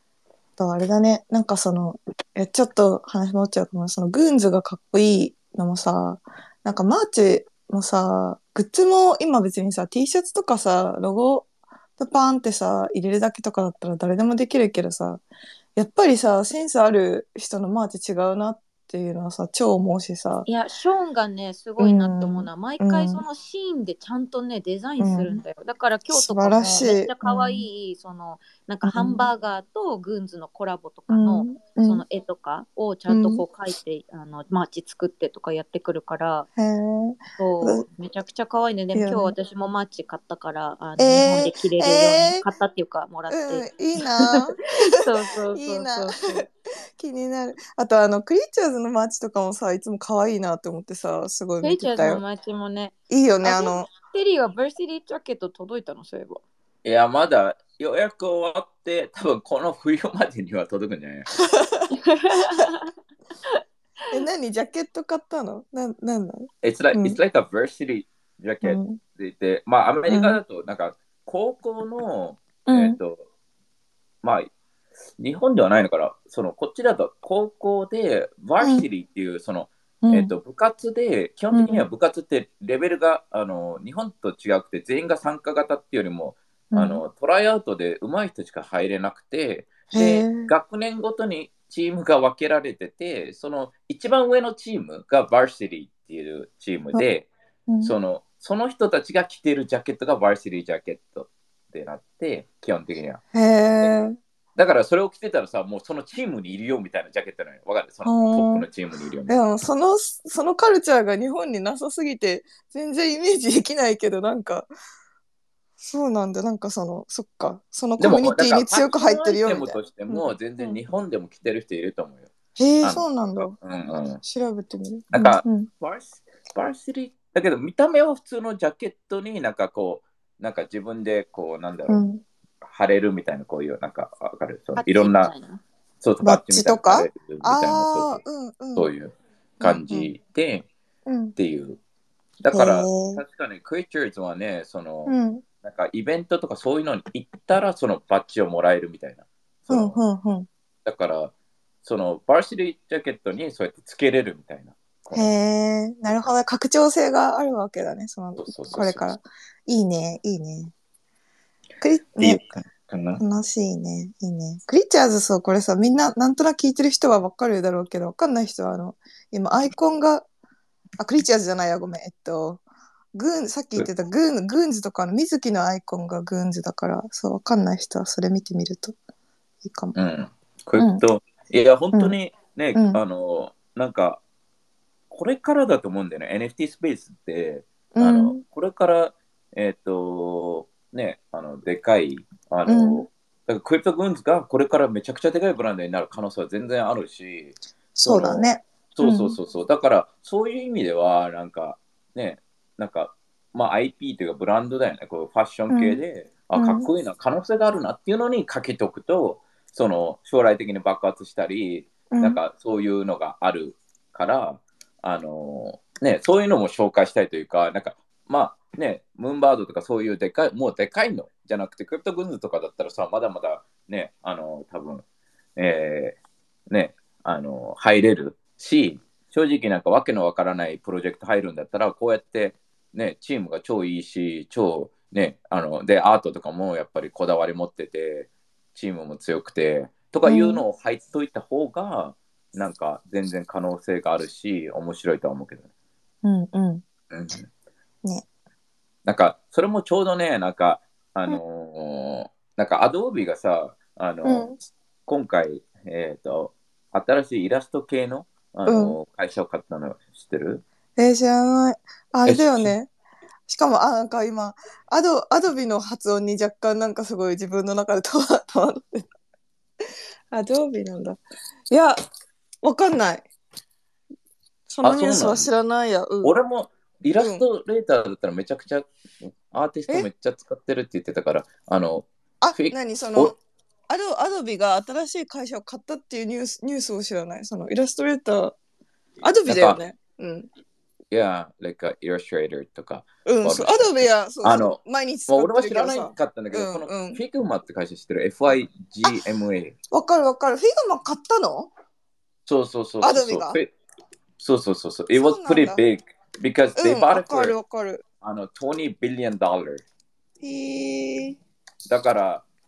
とあれだね。なんかその、え、ちょっと話戻っちゃうかも。その、グーンズがかっこいいのもさ、なんかマーチもさ、グッズも今別にさ、T シャツとかさ、ロゴパーンってさ、入れるだけとかだったら誰でもできるけどさ、やっぱりさ、センスある人のマーチ違うなっていうのはさ、超思うしさ。いや、ショーンがね、すごいなと思うのは、毎うん回そのシーンでちゃんとね、デザインするんだよ。だから今日とかも素晴らしいめっちゃ可愛い、その、なんかハンバーガーとグーンズのコラボとかの、うんその絵とかをちゃんとこう描いて、あの、マーチ作ってとかやってくるから、へえ。そう、めちゃくちゃ可愛いね。でも今日私もマーチ買ったから、あの、えー日本で着れるように、えー買ったっていうか、もらって。うん、いいな そうそうそうそうそう。気になる。あとあの、クリーチャーズのマーチとかもさ、いつも可愛いなって思ってさ、すごい見てたよ。イチャーズのマーチもね、いいよね、ああの、テリーはバーシティジャケット届いたの、そういえば。いや、まだ予約終わって、多分この冬までには届くんじゃない？え、何？ジャケット買ったの？なん、なんなの It's like,、うん。it's like a varsity ジャケットうん。って言って、まあアメリカだとなんか高校の、うん。えっ、と、まあ日本ではないのかな、そのこっちだと高校で varsity っていうその、うん。えっと、部活で、基本的には部活ってレベルが、あの日本と違くて、全員が参加型っていうよりも、あのトライアウトで上手い人しか入れなくて、で学年ごとにチームが分けられてて、その一番上のチームが Varsity っていうチームで、うんそのその人たちが着てるジャケットが Varsity ジャケットってなって、基本的には。へえ。だからそれを着てたらさ、もうそのチームにいるよみたいなジャケットなのよ。わかる？そのトップのチームにいるよみたいな。でも、その、そのカルチャーが日本になさすぎて、全然イメージできないけど、なんか、そうなんだ。なんかその、そっか。そのコミュニティに強く入ってるよみたいなと。しても、全然日本でも着てる人いると思うよ。へえ、そうなんだ。うんうん。調べてみる。なんかうんバースバーシティだけど見た目は普通のジャケットになんかこうなんか自分でこうなんだろう、うん。貼れるみたいなこういうなんかわかる？そのいろんなそうそうバッジとか？ああ、そううんうん。そういう感じで、うんっ。ていうだから確かにクリーチャーズはねその、うん。なんかイベントとかそういうのに行ったらそのバッジをもらえるみたいなそううん。うん。だからそのバーシティジャケットにそうやってつけれるみたいなへえ、なるほど。拡張性があるわけだね。そのこれから。いいね、いいね。クリね、かかな、楽しいね。いいね。クリーチャーズ、そう、これさ、みんな、なんとなく聞いてる人はわかるだろうけど、わかんない人は、あの、今、アイコンが、あ、クリーチャーズじゃないや、ごめん。えっと、グーン、さっき言ってたグーン、グーンズとかの水木のアイコンがグーンズだから、そう、わかんない人はそれ見てみるといいかも。うん。クリプト、いや、本当にね、うんあの、なんか、これからだと思うんだよね、NFT スペースって、うあのん。これから、えっ、と、ね、あの、でかい、あの、うんだからクリプトグーンズがこれからめちゃくちゃでかいブランドになる可能性は全然あるし、そうだね。そうそうそうそう、だからそういう意味では、なんかね、なんか、まあ IP というかブランドだよね、こうファッション系で、うん。あ、かっこいいな、可能性があるなっていうのにかけとくと、その将来的に爆発したり、うん。なんかそういうのがあるから、あのね、そういうのも紹介したいというか、なんか、まあね、ムーンバードとかそういうでかい、もうでかいのじゃなくて、クリプトグッズとかだったらさ、まだまだね、あの、多分えーね、あの、入れるし、正直なんかわけのわからないプロジェクト入るんだったら、こうやってね、チームが超いいし、超ね、あの、で、アートとかもやっぱりこだわり持ってて、チームも強くて、とかいうのを入っといた方が、なんか全然可能性があるし、面白いとは思うけどね。うんうん。うん。ね。なんか、それもちょうどね、なんか、あのーなんか、アドービがさ、あのーうん。今回、えっ、と、新しいイラスト系の、あのー会社を買ったの知ってる？えー、知らない。あれだよね。しかも、あ、なんか今、アド、アドビの発音に若干なんかすごい自分の中で戸惑戸惑ってた。アドビなんだ。いや、わかんない。そのニュースは知らないや。うん、俺もイラストレーターだったらめちゃくちゃ、アーティストめっちゃ使ってるって言ってたから、あの、あ何？その、アドアドビが新しい会社を買ったっていうニュースニュースを知らない？そのイラストレーター、アドビだよね。うん。いや、like a illustrator とか、うん、アドビはそうあの毎日使まあ、って俺は知らな。かったんだけど、うんこのうん Figma って会社知ってる ?FIGMA。わかるわかる。フィグマ買ったの？そうそうそうそう。Adobe が？そうそうそうそう。It そ was うなん pretty だ big because う they ん、bought わ it かる for わかる。あの20 billion dollar。へえ。だから、